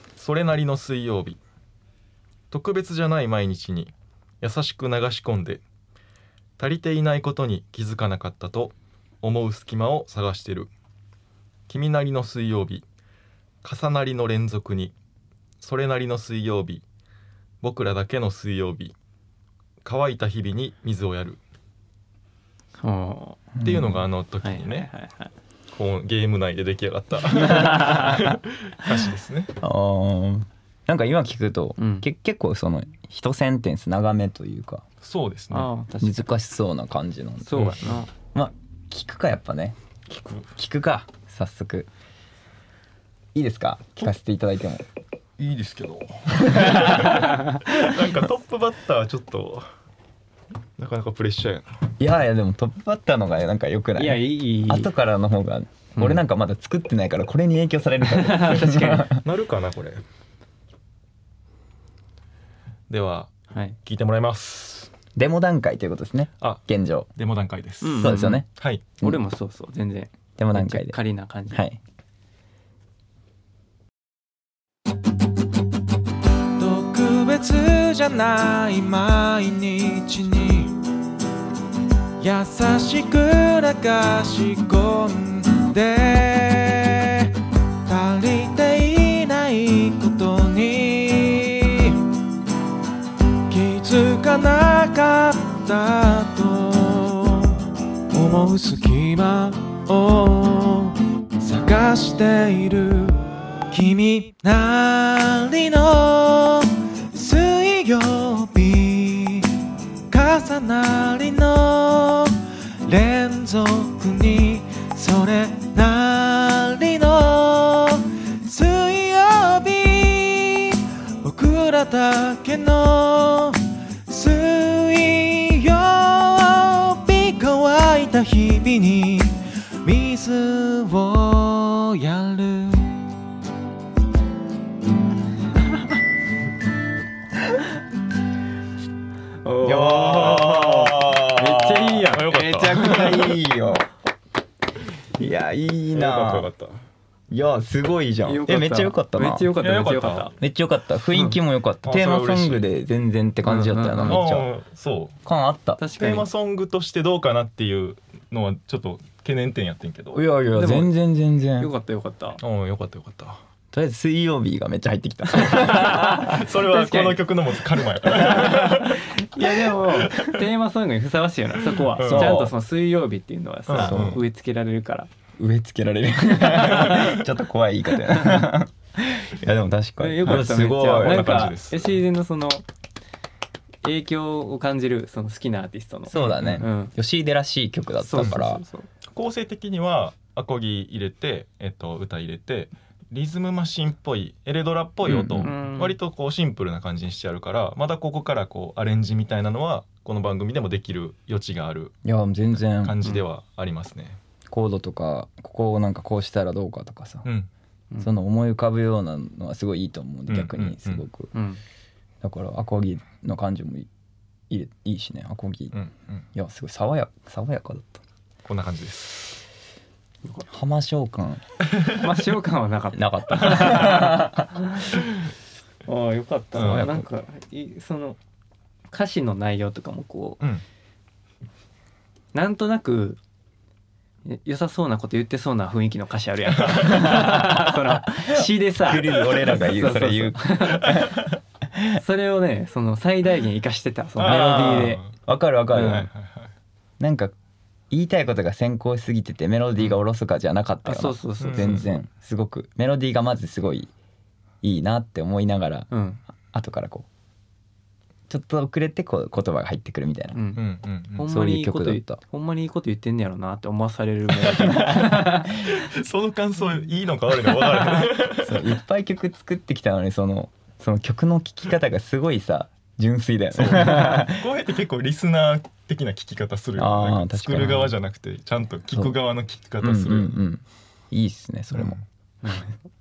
それなりの水曜日特別じゃない毎日に優しく流し込んで足りていないことに気づかなかったと思う隙間を探してる君なりの水曜日重なりの連続にそれなりの水曜日僕らだけの水曜日乾いた日々に水をやるおっっていうのがあの時ーはいにねはいはいはいこうゲーム内で出来上がった 歌詞ですね。あーなんか今聞くと、うんけ結構その一センテンス長めというかそうですねああ確かに難しそうな感じなんでそうやなまあ聞くかやっぱね聞く聞くか早速いいですか聞かせていただいてもい いですけどなんかトップバッターちょっとなかなかプレッシャーやないやいやでもトップバッターのがなんか良くないいやいいいい後からの方がん俺なんかまだ作ってないからこれに影響されるから 確かになるかなこれでは はい聞いてもらいますデモ段階ということですねあ現状デモ段階です、うんそうですよねはいうん俺もそうそう全然デモめっ段ちゃ階で仮な感じはい特別じゃない毎日に優しく流し込んで足りていないことに気づかなかったと思う隙間を探している君なりの水曜日重なりの連続にそれなりの水曜日僕らだけの水曜日乾いた日々に水をやるおーめっちゃいいやんよかっためちゃくちゃいいよいやいいよかったよかなったいやすごいじゃんよかえためっちゃ良かったなめっちゃ良かったいめやっちゃ良よかかっっめっちゃ良かった雰囲気も良かった、うんテーあマそれ嬉しソいングで全然って感じだったよな、うんうんめっちゃ、ああそう感あったた確かテーにマソングとしてどうかなっていうのはちょっと懸念点やってんけどいやいやでも全然全よ然かったよかったうんよかったよかったとりあえず水曜日がめっちゃ入って きたそれは確かこにの曲の持つカルマやから。いやでもテーマソングにふさわしいよなそこはうんちゃんとその水曜日っていうのはさうん植え付けられるから植え付けられる ちょっと怖い言い 方やないやでも確かによかったすめっちごいゃなこんんな感かじです SEZ のその影響を感じるその好きなアーティストのそうだね、うん吉井出らしい曲だったからそうそうそう構成的にはアコギ入れて、えっと、歌入れてリズムマシンっぽいエレドラっぽい音、うんうん割とこうシンプルな感じにしてあるからまだここからこうアレンジみたいなのはこの番組でもできる余地があるいや全然感じではありますね。コードとかここをなんかこうしたらどうかとかさ、うん、うんその思い浮かぶようなのはすごいいいと思うんでうん逆にすごく、うんだからアコギの感じもいいいいいしねアコギ、うんいうんやすごい爽や爽やかだったこんな感じです。浜召喚まあ塩感はなかったなかった ああよかったうなんなんかいその歌詞の内容とかもこううん、なんとなくえ良さそうなこと言ってそうな雰囲気の歌詞あるやんその詩でさ俺らが言うそそそうそううれ言うそれをねその最大限生かしてたそのメロディーでわかるわかる、うんはいはいはいなんか言いたいことが先行しすぎててメロディーがおろそかじゃなかったあよなそうそうそううん全然すごくメロディーがまずすごいいいなって思いながらうん後からこうちょっと遅れてこう言葉が入ってくるみたいな、ううんんうんほうんんまにいいことそうい言う曲だったほんまにいいこと言ってんねやろなって思わされるぐらいん、その感想いいのか悪いのか分からない。そういっぱい曲作ってきたのにそのその曲の聴き方がすごいさ純粋だよねこうやって結構リスナー的な聞き方するよねあーなんか確か作にる側じゃなくてちゃんと聞く側の聞きうんう方んするよねうんいいっすねそれも、うん